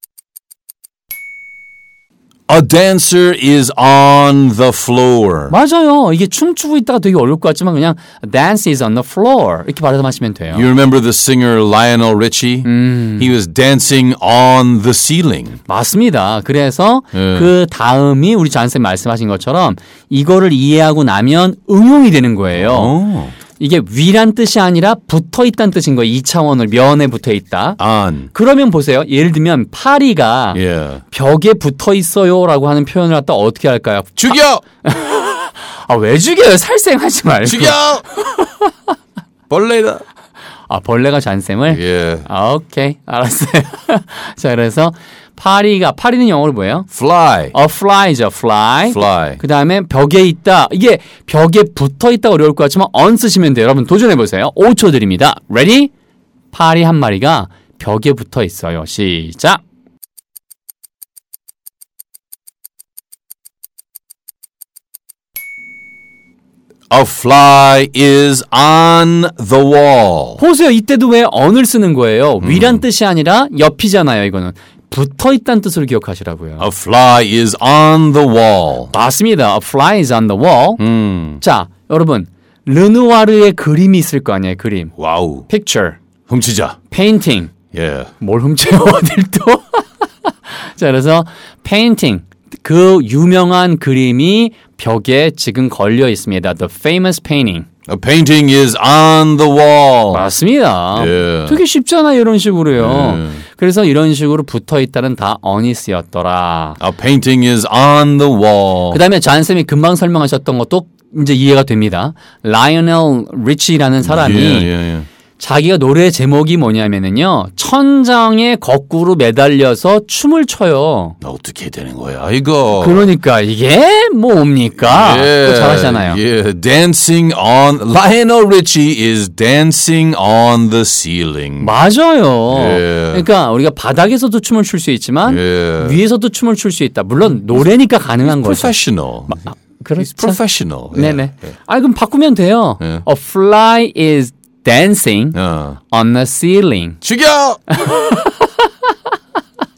A dancer is on the floor. 맞아요. 이게 춤추고 있다가 되게 어려울 것 같지만 그냥 dance is on the floor 이렇게 발음하시면 돼요. You remember the singer Lionel Richie? He was dancing on the ceiling. 맞습니다. 그래서 예. 그 다음이 우리 잔쌤 말씀하신 것처럼 이거를 이해하고 나면 응용이 되는 거예요. 어? 이게 위란 뜻이 아니라 붙어 있다는 뜻인 거예요. 이 차원을 면에 붙어 있다. 아. On. 그러면 보세요. 예를 들면 파리가 Yeah. 벽에 붙어 있어요라고 하는 표현을 갖다 어떻게 할까요? 죽여! 아 왜 죽여요? 살생하지 말고. 죽여! 벌레다. 아 벌레가 예. 잔쌤을. Yeah. 아 오케이 알았어요. 자 그래서 파리가 파리는 영어로 뭐예요? Fly. A fly죠. Fly. Fly. 그 다음에 벽에 있다. 이게 벽에 붙어 있다 어려울 것 같지만 on 쓰시면 돼요. 여러분 도전해 보세요. 5초 드립니다. Ready? 파리 한 마리가 벽에 붙어 있어요. 시작. A fly is on the wall. 보세요. 이때도 왜 on을 쓰는 거예요? 위란 뜻이 아니라 옆이잖아요. 이거는 붙어 있다는 뜻으로 기억하시라고요. A fly is on the wall. 맞습니다. A fly is on the wall. 자, 여러분 르누아르의 그림이 있을 거 아니에요. 그림. Wow. Picture. 훔치자. Painting. Yeah. 뭘 훔쳐요 어딜 또? 자 그래서 페인팅 그 유명한 그림이 벽에 지금 걸려 있습니다. The famous painting. A painting is on the wall. 맞습니다. 예. 되게 쉽잖아요 이런 식으로요. 그래서 이런 식으로 붙어 있다는 다 어니스였더라. A painting is on the wall. 그다음에 잔 쌤이 금방 설명하셨던 것도 이제 이해가 됩니다. 라이오넬 리치라는 사람이 Yeah, yeah, yeah. 자기가 노래 제목이 뭐냐면은요 천장에 거꾸로 매달려서 춤을 춰요. 나 어떻게 되는 거야 이거? 그러니까 이게 뭡니까? Yeah, 또 잘하시잖아요. Yeah, dancing on Lionel Richie is dancing on the ceiling. 맞아요. 예. 그러니까 우리가 바닥에서도 춤을 출 수 있지만 예. 위에서도 춤을 출 수 있다. 물론 노래니까 가능한 거죠. professional. He's 그렇죠. professional. Yeah. 네네. 아 그럼 바꾸면 돼요. 예. A fly is dancing 어. on the ceiling. 죽여!